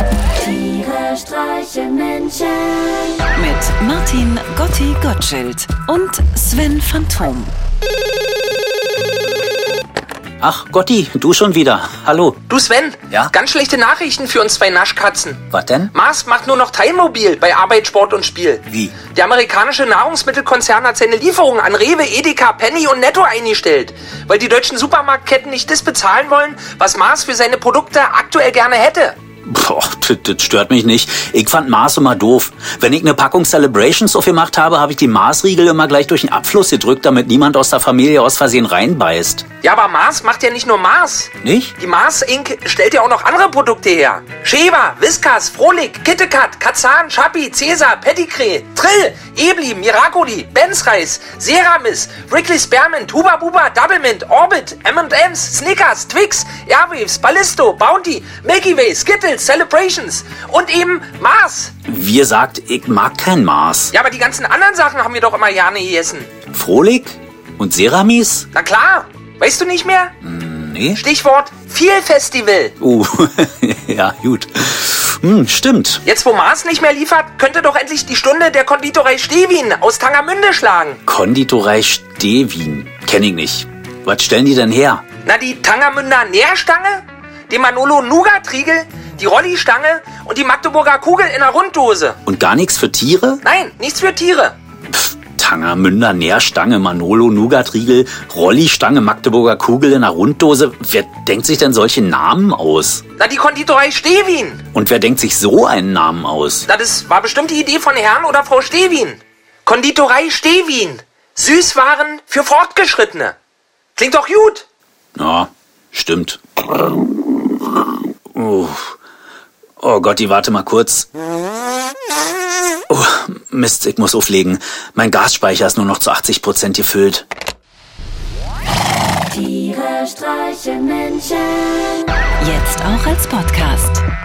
Tiere streichen Menschen. mit Martin Gotti Gottschild und Sven Phantom. Ach, Gotti, du schon wieder. Hallo. Du Sven, Ja? ganz schlechte Nachrichten für uns zwei Naschkatzen. Was denn? Mars macht nur noch Teilmobil bei Arbeit, Sport und Spiel. Wie? Der amerikanische Nahrungsmittelkonzern hat seine Lieferungen an Rewe, Edeka, Penny und Netto eingestellt, weil die deutschen Supermarktketten nicht das bezahlen wollen, was Mars für seine Produkte aktuell gerne hätte. Boah, das, das stört mich nicht. Ich fand Mars immer doof. Wenn ich eine Packung Celebrations aufgemacht habe, habe ich die Marsriegel immer gleich durch den Abfluss gedrückt, damit niemand aus der Familie aus Versehen reinbeißt. Ja, aber Mars macht ja nicht nur Mars. Nicht? Die Mars Inc. stellt ja auch noch andere Produkte her. Sheva, Whiskas, Frohlig, KitKat, Kazan, Chappi, Cäsar, Petitcré, Trill, Ebli, Miracoli, Benzreis, Ceramis, Wrigley Spearmint, Huba Buba, Double Mint, Orbit, M&M's, Snickers, Twix, Airwaves, Ballisto, Bounty, Milky Way, Skittles, Celebrations und eben Mars. Wie gesagt, ich mag kein Mars. Ja, aber die ganzen anderen Sachen haben wir doch immer gerne gegessen. Frohlich? Und Ceramis? Na klar, weißt du nicht mehr? Nee. Stichwort Vielfestival. Oh, ja, gut. Hm, stimmt. Jetzt, wo Mars nicht mehr liefert, könnte doch endlich die Stunde der Konditorei Stevin aus Tangermünde schlagen. Konditorei Stewin. Kenn ich nicht. Was stellen die denn her? Na, die Tangermünder Nährstange, den Manolo Nougat-Riegel, die Rolli-Stange und die Magdeburger Kugel in der Runddose. Und gar nichts für Tiere? Nein, nichts für Tiere. Tangermünder, Nährstange, Manolo, Nougatriegel, Rolli-Stange, Magdeburger Kugel in einer Runddose. Wer denkt sich denn solche Namen aus? Na, die Konditorei Stevin. Und wer denkt sich so einen Namen aus? Na, das war bestimmt die Idee von Herrn oder Frau Stevin. Konditorei Stevin. Süßwaren für Fortgeschrittene. Klingt doch gut. Ja, stimmt. Oh, oh Gott, die warte mal kurz. Oh, Mist, ich muss auflegen. Mein Gasspeicher ist nur noch zu 80 Prozent gefüllt. Tiere streichen Menschen. Jetzt auch als Podcast.